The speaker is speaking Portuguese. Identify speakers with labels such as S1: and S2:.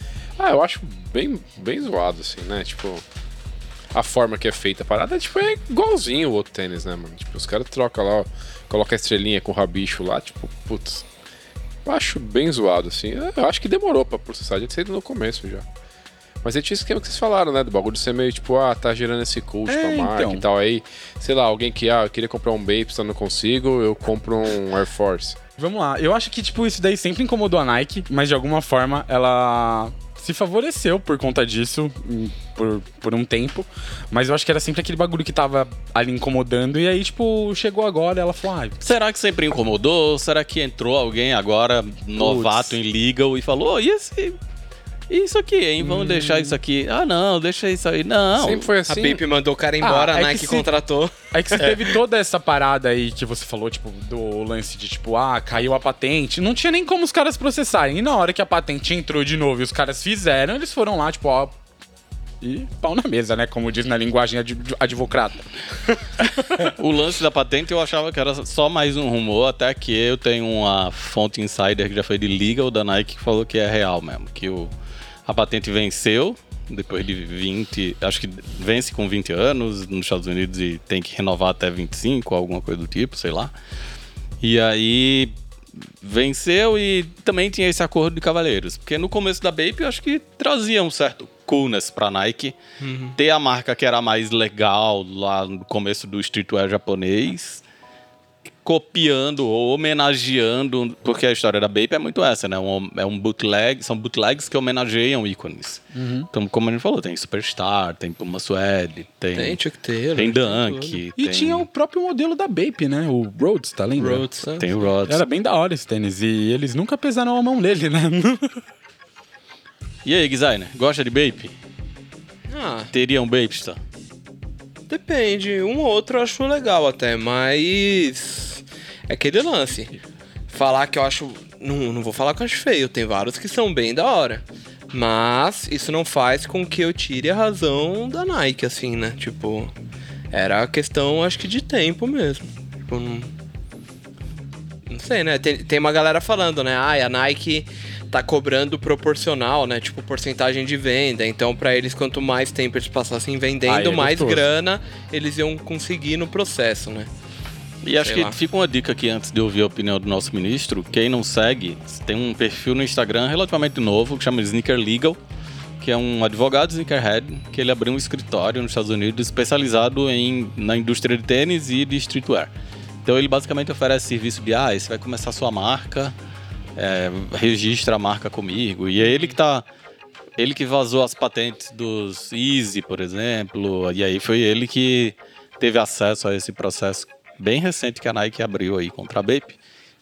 S1: Ah, eu acho bem, bem zoado, assim, né? Tipo, a forma que é feita a parada tipo, é igualzinho o outro tênis, né, mano? Tipo, os caras trocam lá, ó, colocam a estrelinha com o rabicho lá, tipo, putz. Eu acho bem zoado, assim. Eu acho que demorou pra processar, a gente saiu no começo já. Mas é tinha esse esquema que vocês falaram, né? Do bagulho de ser meio tipo, ah, tá gerando esse culto
S2: É,
S1: pra marca
S2: então.
S1: e tal. Aí, sei lá, alguém que, ah, eu queria comprar um Bapes, eu não consigo, eu compro um Air Force.
S2: Vamos lá. Eu acho que, tipo, isso daí sempre incomodou a Nike, mas de alguma forma ela se favoreceu por conta disso hum, por, por um tempo. Mas eu acho que era sempre aquele bagulho que tava ali incomodando. E aí, tipo, chegou agora e ela falou: ai,
S3: Será que sempre incomodou? Será que entrou alguém agora novato em legal e falou: "Oh, e esse e isso aqui, hein? Vamos deixar isso aqui. Ah, não, deixa isso aí. Não.
S1: Sempre foi assim.
S4: A Bape mandou o cara embora,
S2: Ah,
S4: a
S2: é que
S4: Nike
S2: se-
S4: contratou.
S2: É que você teve toda essa parada aí que você falou, tipo, do lance de tipo, ah, caiu a patente. Não tinha nem como os caras processarem. E na hora que a patente entrou de novo e os caras fizeram, eles foram lá, tipo, ó. E pau na mesa, né? Como diz na linguagem ad- advocrata.
S3: O lance da patente eu achava que era só mais um rumor, até que eu tenho uma fonte insider que já foi de legal da Nike que falou que é real mesmo, que o, a patente venceu depois de 20, acho que vence com 20 anos nos Estados Unidos e tem que renovar até 25, alguma coisa do tipo, sei lá. E aí venceu e também tinha esse acordo de cavalheiros, porque no começo da Bape eu acho que trazia um certo coolness pra Nike,
S2: Uhum.
S3: ter a marca que era mais legal lá no começo do streetwear japonês copiando ou homenageando, porque a história da Bape é muito essa, né? Um- é um bootleg, são bootlegs que homenageiam ícones. Então, como a gente falou, tem Superstar, tem Puma Suede, tem,
S4: Tem né?
S3: tem,
S4: Chuck Taylor.
S3: Dunk,
S2: E
S3: tem,
S2: tinha um o próprio modelo da Bape, né? O Rhodes, tá
S4: tudo.
S2: lembrando?
S4: Rhodes, né?
S3: tem o Rods.
S2: Era bem da hora esse tênis. E eles nunca pesaram a mão dele, né?
S3: E aí, designer, gosta de Bape?
S4: Ah,
S3: Teria um Bapista?
S4: depende. Um ou outro eu acho legal até, mas. É aquele lance. Falar que eu acho. Não, não vou falar que eu acho feio, tem vários que são bem da hora. Mas isso não faz com que eu tire a razão da Nike, assim, né? Tipo, era a questão, acho que, de tempo mesmo. Tipo, não. Não sei, né? Tem, tem uma galera falando, né? Ai, a Nike tá cobrando proporcional, né? Tipo, porcentagem de venda. Então, pra eles, quanto mais tempo eles passassem
S2: Aí
S4: vendendo,
S2: é
S4: mais
S2: gostoso.
S4: grana eles iam conseguir no processo, né?
S3: E acho
S4: Sei
S3: que
S4: lá.
S3: fica uma dica aqui antes de ouvir a opinião do nosso ministro. Quem não segue, tem um perfil no Instagram relativamente novo que chama Sneaker Legal, que é um advogado sneakerhead, que ele abriu um escritório nos Estados Unidos especializado em, na indústria de tênis e de streetwear. Então ele basicamente oferece serviço de, ah, você vai começar a sua marca, é, registra a marca comigo. E é ele que tá. Ele que vazou as patentes dos Easy, por exemplo. E aí foi ele que teve acesso a esse processo bem recente que a Nike abriu aí contra a Bape.